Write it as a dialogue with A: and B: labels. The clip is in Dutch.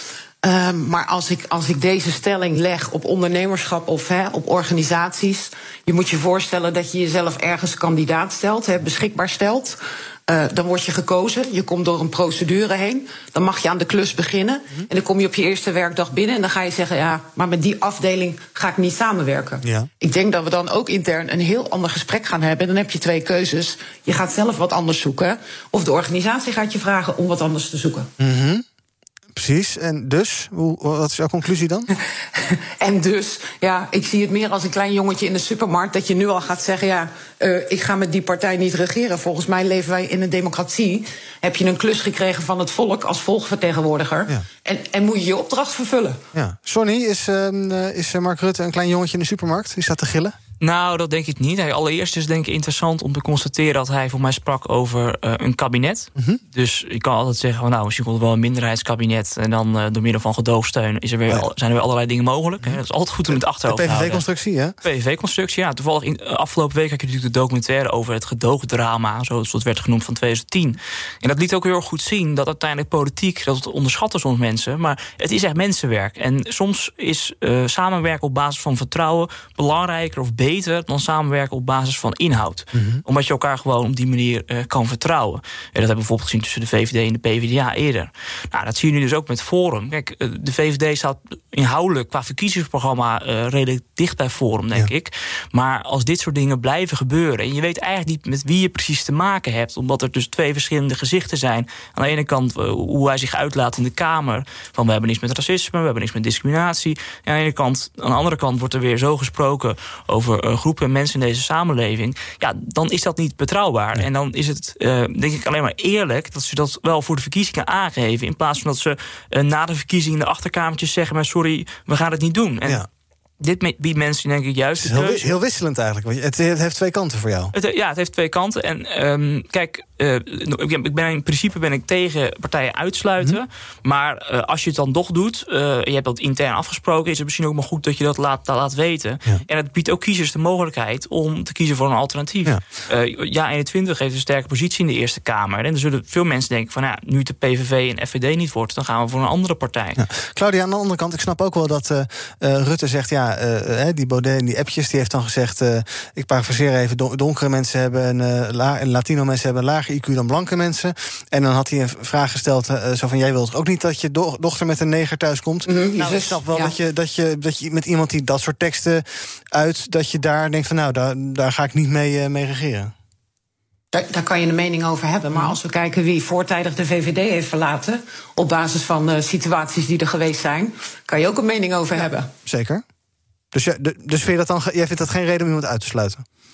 A: Uh, maar als ik, als ik deze stelling leg op ondernemerschap of hè, op organisaties. Je moet je voorstellen dat je jezelf ergens kandidaat stelt, hè, beschikbaar stelt. Uh, dan word je gekozen, je komt door een procedure heen. Dan mag je aan de klus beginnen. -hmm. En dan kom je op je eerste werkdag binnen. En dan ga je zeggen: Ja, maar met die afdeling ga ik niet samenwerken. Ja. Ik denk dat we dan ook intern een heel ander gesprek gaan hebben. Dan heb je twee keuzes. Je gaat zelf wat anders zoeken. Of de organisatie gaat je vragen om wat anders te zoeken.
B: Mm -hmm. Precies. En dus, hoe, wat is jouw conclusie dan?
A: en dus, ja, ik zie het meer als een klein jongetje in de supermarkt... dat je nu al gaat zeggen, ja, uh, ik ga met die partij niet regeren. Volgens mij leven wij in een democratie. Heb je een klus gekregen van het volk als volksvertegenwoordiger... Ja. En, en moet je je opdracht vervullen.
B: Ja. Sonny, is, uh, is Mark Rutte een klein jongetje in de supermarkt? Die staat te gillen?
C: Nou, dat denk ik niet. allereerst is het denk ik interessant om te constateren... dat hij voor mij sprak over uh, een kabinet. Mm -hmm. Dus je kan altijd zeggen, van, nou, misschien komt er wel een minderheidskabinet... en dan uh, door middel van gedoogsteun is er weer, ja. zijn er weer allerlei dingen mogelijk. Hè. Dat is altijd goed om het achterhoofd te
B: houden. PVV-constructie, hè?
C: PVV-constructie, ja. Toevallig in, afgelopen week had je natuurlijk de documentaire... over het gedoogdrama, zoals het werd genoemd, van 2010. En dat liet ook heel erg goed zien dat uiteindelijk politiek... dat onderschatten soms mensen, maar het is echt mensenwerk. En soms is uh, samenwerken op basis van vertrouwen... belangrijker of beter beter dan samenwerken op basis van inhoud. Mm -hmm. Omdat je elkaar gewoon op die manier uh, kan vertrouwen. En dat hebben we bijvoorbeeld gezien tussen de VVD en de PvdA eerder. Nou, dat zie je nu dus ook met Forum. Kijk, uh, de VVD staat inhoudelijk qua verkiezingsprogramma uh, redelijk dicht bij Forum, denk ja. ik. Maar als dit soort dingen blijven gebeuren... en je weet eigenlijk niet met wie je precies te maken hebt... omdat er dus twee verschillende gezichten zijn. Aan de ene kant hoe hij zich uitlaat in de Kamer... van we hebben niks met racisme, we hebben niks met discriminatie. En aan de ene kant, aan de andere kant wordt er weer zo gesproken over over groepen mensen in deze samenleving, ja, dan is dat niet betrouwbaar. En dan is het, denk ik, alleen maar eerlijk dat ze dat wel voor de verkiezingen aangeven. In plaats van dat ze na de verkiezingen in de achterkamertjes zeggen: maar sorry, we gaan het niet doen. En ja dit biedt mensen denk ik juist
B: het is heel, heel, wisselend eigenlijk. Het, het, heeft twee kanten voor jou.
C: Het, ja, het heeft twee kanten. En um, kijk, uh, ik ben, in principe ben ik tegen partijen uitsluiten. Mhm. Maar uh, als je het dan toch doet, uh, je hebt dat intern afgesproken... is het misschien ook maar goed dat je dat laat, laat weten. Ja. En het biedt ook kiezers de mogelijkheid om te kiezen voor een alternatief. Ja. ja 21 heeft een sterke positie in de Eerste Kamer. En er zullen veel mensen denken van... Ja, nu het de PVV en FVD niet wordt, dan gaan we voor een andere partij. Ja.
B: Claudia, aan de andere kant, ik snap ook wel dat Rutte zegt... ja die Baudet en die appjes, die heeft dan gezegd... Ik parafraseer even, donkere mensen hebben een... Latino mensen hebben een lager IQ dan blanke mensen. En dan had hij een vraag gesteld, zo van... jij wilt ook niet dat je do dochter met een neger thuis komt? Mm -hmm, nou, ik snap wel dat, je, dat, je, dat je met iemand die dat soort teksten uit... dat je daar denkt van, nou, daar, daar ga ik niet mee, mee regeren.
A: Daar, daar, kan je een mening over hebben. Maar als we kijken wie voortijdig de VVD heeft verlaten. op basis van uh, situaties die er geweest zijn. kan je ook een mening over ja, hebben.
B: Zeker. Dus, ja, dus vind je dat dan, jij vindt dat geen reden om iemand uit te sluiten?